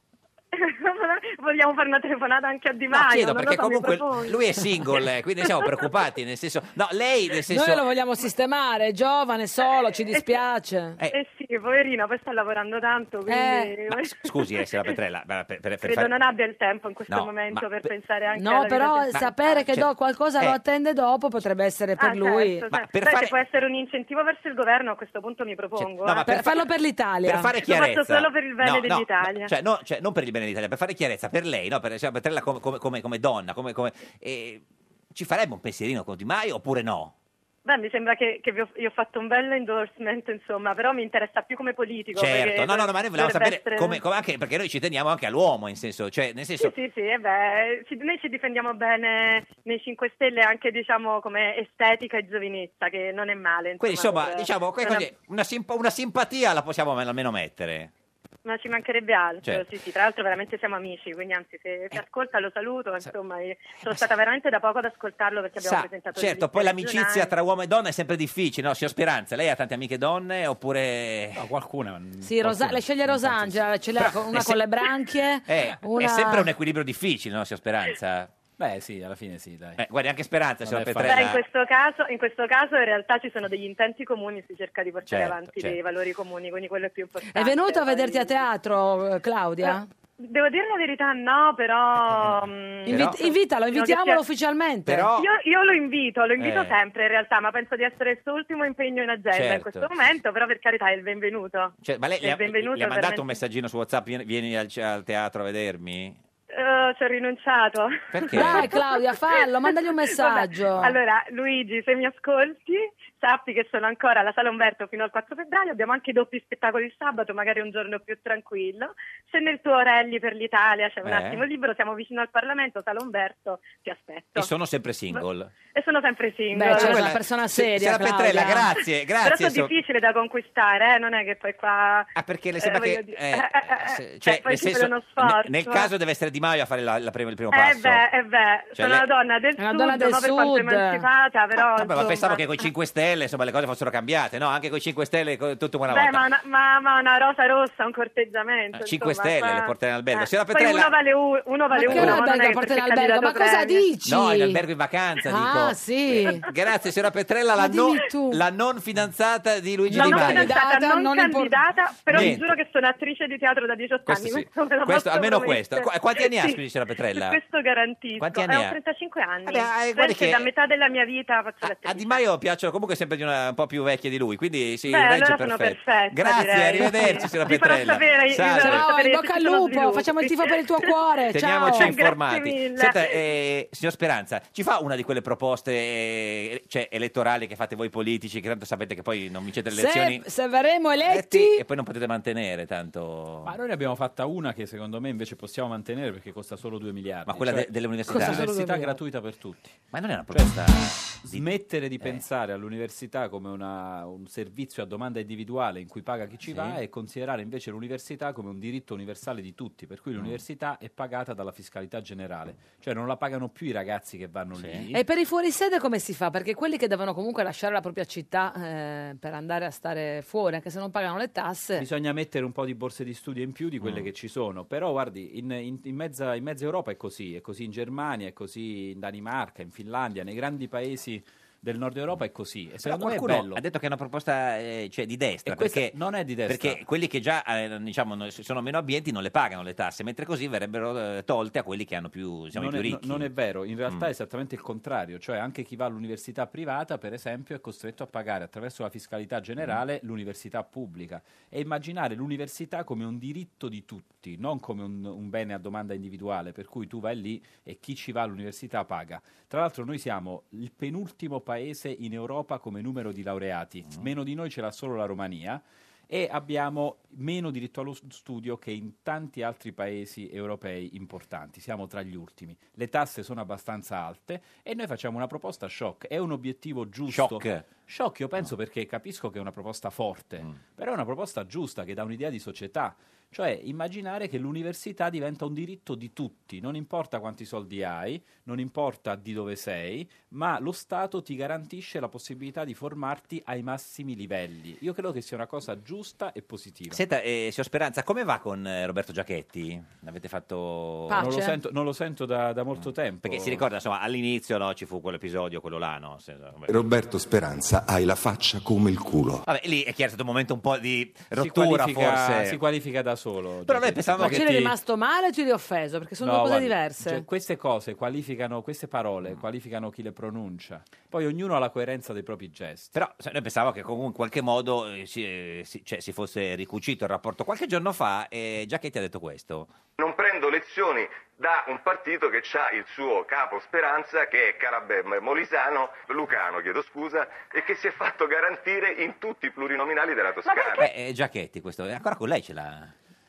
Vogliamo fare una telefonata anche a Di No, Maio? chiedo Ah, non lo perché so, mi comunque proponi. lui è single, eh, quindi siamo preoccupati. Nel senso, no, lei Eh, nel senso. Noi lo vogliamo sistemare, è giovane, solo, ci dispiace. Eh, sì, poverino, poi sta lavorando tanto, quindi... Eh, Ma s- scusi, eh, signora Petrella, ma per, per- per Credo fare- non abbia il tempo in questo No, momento ma per per- pensare anche alla No, vita però sessuale. sapere che certo. do qualcosa lo Eh. attende dopo potrebbe essere per Ah, lui. certo, Ma certo. per Beh, se fare- può essere un incentivo verso il governo, a questo punto mi propongo. Cioè, no, ma eh. per- Per farlo per l'Italia. Per fare Lo chiarezza, faccio solo per il bene No, no, dell'Italia. no, cioè, no, cioè, non per il bene dell'Italia, per fare chiarezza per lei, no? per, cioè, per Petrella come, come- come- come donna, come, come- eh, ci farebbe un pensierino con Di Maio oppure no? Beh, mi sembra che, che vi ho, io ho fatto un bello endorsement, insomma, però mi interessa più come politico. certo, perché no, no, no, ma noi volevamo dovrebbe sapere essere- come, come anche perché noi ci teniamo anche all'uomo, in senso, cioè, nel senso, Sì, sì, sì, eh beh, ci- noi ci difendiamo bene nei 5 Stelle anche, diciamo, come estetica e giovinezza, che non è male. Insomma, quindi insomma, per- diciamo, que- non è- così, una, simpa- una simpatia la possiamo almeno mettere. Ma ci mancherebbe altro, Certo. sì, sì, tra l'altro veramente siamo amici, quindi anzi Eh. se ti ascolta lo saluto, insomma, io sono stata veramente da poco ad ascoltarlo perché abbiamo Sa, presentato le certo, liste poi l'amicizia regionali. tra uomo e donna è sempre difficile, no? Signor Speranza, lei ha tante amiche donne oppure... qualcuna. Sì, Rosa- le sceglie Rosangela, ce l'ha Però, con- una eh, con se- le branchie. Eh, una- È sempre un equilibrio difficile, no, signor Speranza? Beh, sì, alla fine sì, dai. Eh, guarda, anche Speranza, Non signor è Petrella. Beh, in, questo caso, in questo caso in realtà ci sono degli intenti comuni, si cerca di portare Certo, avanti certo. dei valori comuni, quindi quello è più importante. eh, È venuto a Poi- vederti a teatro, eh, Claudia? Devo dire la verità, no, però... Eh, mm, Invi- penso- invitalo, no, che invitiamolo sia- ufficialmente. Io, io lo invito, lo invito Eh. sempre in realtà, ma penso di essere il suo ultimo impegno in agenda in Certo. questo momento, però per carità è il benvenuto. Cioè, ma lei È le il ha, benvenuto le ha mandato un veramente- messaggino su WhatsApp, vieni, vieni al, al teatro a vedermi? Eh, ci ho rinunciato. Perché? Dai Claudia, fallo, mandagli un messaggio. Vabbè, Allora, Luigi, se mi ascolti, sappi che sono ancora alla Sala Umberto fino al 4 febbraio. Abbiamo anche i doppi spettacoli il sabato, magari un giorno più tranquillo. Se nel tuo rally per l'Italia c'è un Eh. attimo libero, siamo vicino al Parlamento, Sala Umberto, ti aspetto. E sono sempre single. E sono sempre single. Beh, certo. c'è una persona se- seria, signora Petrella, Claudia. grazie, Però grazie. sono so- difficile da conquistare, eh, non è che poi qua... Ah, perché le sembra voglio che... dire- eh, eh, eh, se- eh, cioè, poi nel ci vuole senso, uno ne- sforzo, nel eh. caso deve essere Di Maio a fare la- la prima- il primo Eh passo. beh, eh beh, Cioè, sono lei- una donna del Una sud, donna del ma per quanto sud. emancipata, però... Vabbè, Ah, ma insomma. pensavo che con i 5 Stelle insomma, le cose fossero cambiate, no? Anche con i 5 Stelle co- tutto una Beh, volta. ma una, ma- ma una rosa rossa, un corteggiamento. 5 insomma, Stelle ma- le porterà in albergo. Eh, Signora poi Petrella- uno vale u- uno, vale Ma che uno, albergo non è che porta perché in albergo? il Ma candidato cosa premia. dici? No, in albergo in vacanza, dico. Ah, sì. Eh, Grazie, signora Petrella, la, Ma dimmi non- tu. la non fidanzata di Luigi La Di non Maio. candidata, non, non impor- candidata, però vi Niente. giuro che sono attrice di teatro da 18 Questo sì. anni. questo me lo Questo- posso almeno promettere. questo. Qu- quanti anni ha, Sì, scusi, signora Petrella? Questo garantisco. Quanti anni Eh, ho ha? Ah, 35 anni. Vabbè, eh, guardi Penso che- da metà della mia vita faccio l'attrice. A Di Maio piacciono comunque sempre di una un po' più vecchia di lui, quindi si Beh, regge allora sono perfetto. perfetta, Grazie, direi. arrivederci, signora Vi farò Petrella. sapere- vi farò Salve. Ciao, Oh, in sapere bocca al tutti i lupo, sviluppi. facciamo il tifo per il tuo cuore. Teniamoci Ciao. informati. mille. Senta, eh, signor Speranza, ci fa una di quelle proposte eh, cioè, elettorali che fate voi politici, che tanto sapete che poi non vincete le elezioni Se, se verremo eletti, e poi non potete mantenere tanto... Ma noi ne abbiamo fatta una che secondo me invece possiamo mantenere perché costa solo 2 miliardi. cioè Ma quella de- delle università? Costa solo due Università miliardi. gratuita per tutti. Ma non è una proposta... Cioè, Eh. Smettere di pensare all'università come una- un servizio a domanda individuale in cui paga chi ci Sì. va e considerare invece l'università come un diritto universale di tutti, per cui Mm. l'università è pagata dalla fiscalità generale, cioè non la pagano più i ragazzi che vanno lì. E per i fuorisede come si fa? Perché quelli che devono comunque lasciare la propria città eh, per andare a stare fuori, anche se non pagano le tasse, Bisogna mettere un po' di borse di studio in più di Mm. quelle che ci sono, però guardi, in, in- in mezza, in mezza Europa è così, è così in Germania, è così in Danimarca, in Finlandia, nei grandi paesi del nord Europa è così. E Però secondo me è qualcuno bello. ha detto che è una proposta eh, cioè, di destra, E questa perché, non è di destra. perché quelli che già eh, diciamo, no- sono meno abbienti non le pagano le tasse, mentre così verrebbero eh, tolte a quelli che hanno più, siamo i più non, è, ricchi. no- non è vero, in realtà Mm. è esattamente il contrario, cioè anche chi va all'università privata, per esempio, è costretto a pagare attraverso la fiscalità generale Mm. l'università pubblica e immaginare l'università come un diritto di tutti, non come un, un bene a domanda individuale, per cui tu vai lì e chi ci va all'università paga. Tra l'altro noi siamo il penultimo paese in Europa come numero di laureati, Mm. meno di noi ce l'ha solo la Romania e abbiamo meno diritto allo studio che in tanti altri paesi europei importanti, siamo tra gli ultimi. Le tasse sono abbastanza alte e noi facciamo una proposta shock, è un obiettivo giusto. Shock. Shock, io penso perché capisco che è una proposta forte, però è una proposta giusta che dà un'idea di società. Cioè immaginare che l'università diventa un diritto di tutti, non importa quanti soldi hai, non importa di dove sei, ma lo Stato ti garantisce la possibilità di formarti ai massimi livelli. Io credo che sia una cosa giusta e positiva. Senta, eh, signor Speranza, come va con eh, Roberto Giachetti? L'avete fatto... Mm. Non lo sento, non lo sento da, da molto tempo. Perché si ricorda, insomma, all'inizio no, ci fu quell'episodio, quello là, no? Se- vabbè. Roberto Speranza, hai la faccia come il culo. Vabbè, lì è chiaro, è stato un momento un po' di si rottura, qualifica, forse. si qualifica da solo. Però noi Giachetti. pensavamo ma ci è rimasto male o ti è offeso? Perché sono No, due cose guardi, diverse. Mm. cioè, queste cose qualificano, queste parole qualificano chi le pronuncia. Poi ognuno ha la coerenza dei propri gesti. Però sai, noi pensavo che comunque in qualche modo eh, si, eh, si- cioè, si fosse ricucito il rapporto. Qualche giorno fa eh, Giachetti ha detto questo. Non prendo lezioni da un partito che ha il suo capo Speranza, che è Carabè Molisano, Lucano, chiedo scusa, e che si è fatto garantire in tutti i plurinominali della Toscana. Beh, eh, Giachetti questo, eh, ancora con lei ce l'ha.